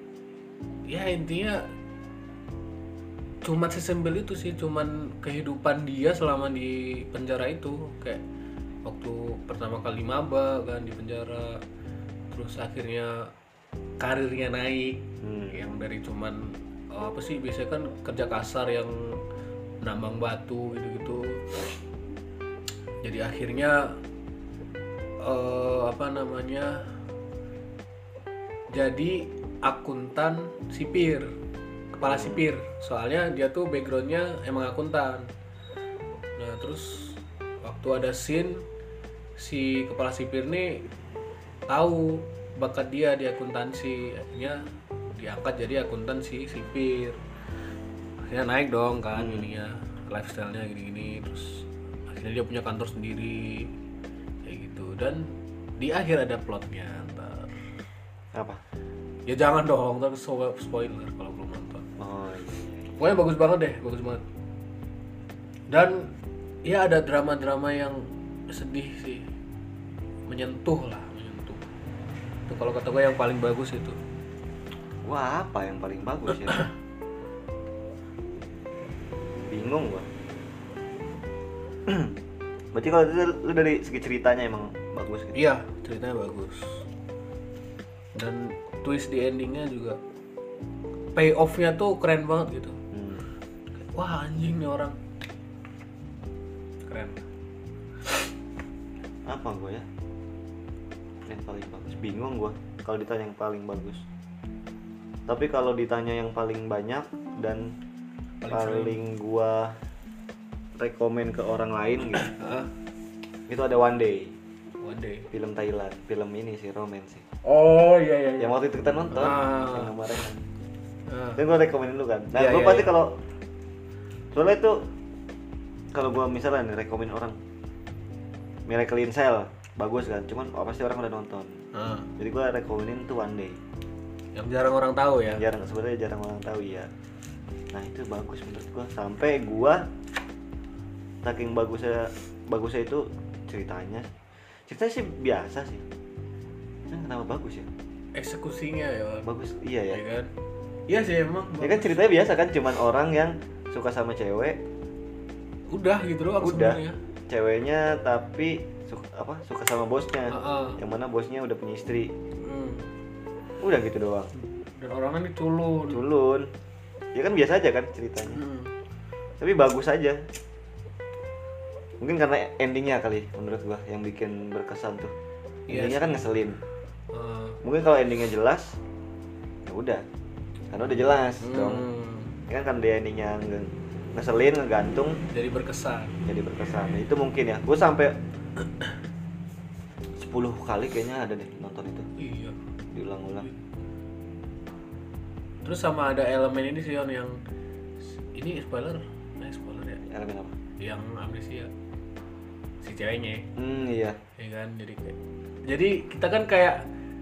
ya intinya cuman sesembel itu sih cuman kehidupan dia selama di penjara itu kayak waktu pertama kali maba kan di penjara terus akhirnya karirnya naik Hmm. yang dari cuman eh, apa sih biasanya kan kerja kasar yang nambang batu gitu-gitu jadi akhirnya eh, apa namanya jadi akuntan sipir kepala sipir soalnya dia tuh backgroundnya emang akuntan nah terus waktu ada scene si kepala sipir nih tahu bakat dia di akuntansi akhirnya diangkat jadi akuntan si sipir akhirnya naik dong kan ininya lifestyle-nya gini-gini terus akhirnya dia punya kantor sendiri kayak gitu dan di akhir ada plotnya ntar Apa? ya jangan dong ntar so- spoiler kalau belum nonton Oh iya. pokoknya bagus banget deh bagus banget dan ya ada drama-drama yang sedih sih menyentuh lah menyentuh itu kalau kata gue yang paling bagus itu Wah apa yang paling bagus ya? Bingung gua. Berarti kalau itu lu dari segi ceritanya emang bagus gitu. iya ceritanya bagus dan twist di endingnya juga payoff-nya tuh keren banget gitu Hmm. wah anjing nih orang keren Apa gua ya? Yang paling bagus. Bingung gua kalau ditanya yang paling bagus. Tapi kalau ditanya yang paling banyak dan Paling paling, gua rekomen ke orang lain gitu. ah itu ada One Day, one day film Thailand, film ini sih romance sih. oh iya iya Yang waktu itu kita nonton Ah. yang kemarin. ah, Dan gue rekomenin lu kan. Nah, Iya, gue iya, pasti iya. kalau soalnya itu kalau gue misalnya nih, rekomen orang Miracle in Cell bagus kan, cuman oh, pasti orang udah nonton. ah. Jadi gue rekomenin tuh One Day. yang jarang orang tahu ya Jarang sebenarnya jarang orang tahu ya. Nah itu bagus menurut gue. Sampai gue saking bagusnya bagusnya itu ceritanya ceritanya sih biasa sih. Cuman kenapa bagus ya? eksekusinya ya Wan. Bagus iya ya. ya kan iya sih emang Ya kan ceritanya biasa kan cuman orang yang suka sama cewek, udah gitu doang Udah. sebenarnya ceweknya tapi suka apa? suka sama bosnya. Heeh. Yang mana bosnya udah punya istri. Hmm. Udah gitu doang. dan orangnya ini culun Culun. Ya kan biasa aja kan ceritanya. Hmm. Tapi bagus aja. Mungkin karena endingnya kali menurut gua yang bikin berkesan tuh. Iya Endingnya kan ngeselin. Ah. Mungkin kalau endingnya jelas ya udah. Karena udah jelas dong. Hmm. Ya kan dia ininya nge- ngeselin ngegantung jadi berkesan jadi berkesan itu mungkin ya gue sampai 10 kali kayaknya ada deh nonton itu iya diulang-ulang terus sama ada elemen ini sih Yon, yang ini spoiler nah spoiler ya elemen apa yang amnesia si ceweknya hmm iya ya kan jadi kayak jadi kita kan kayak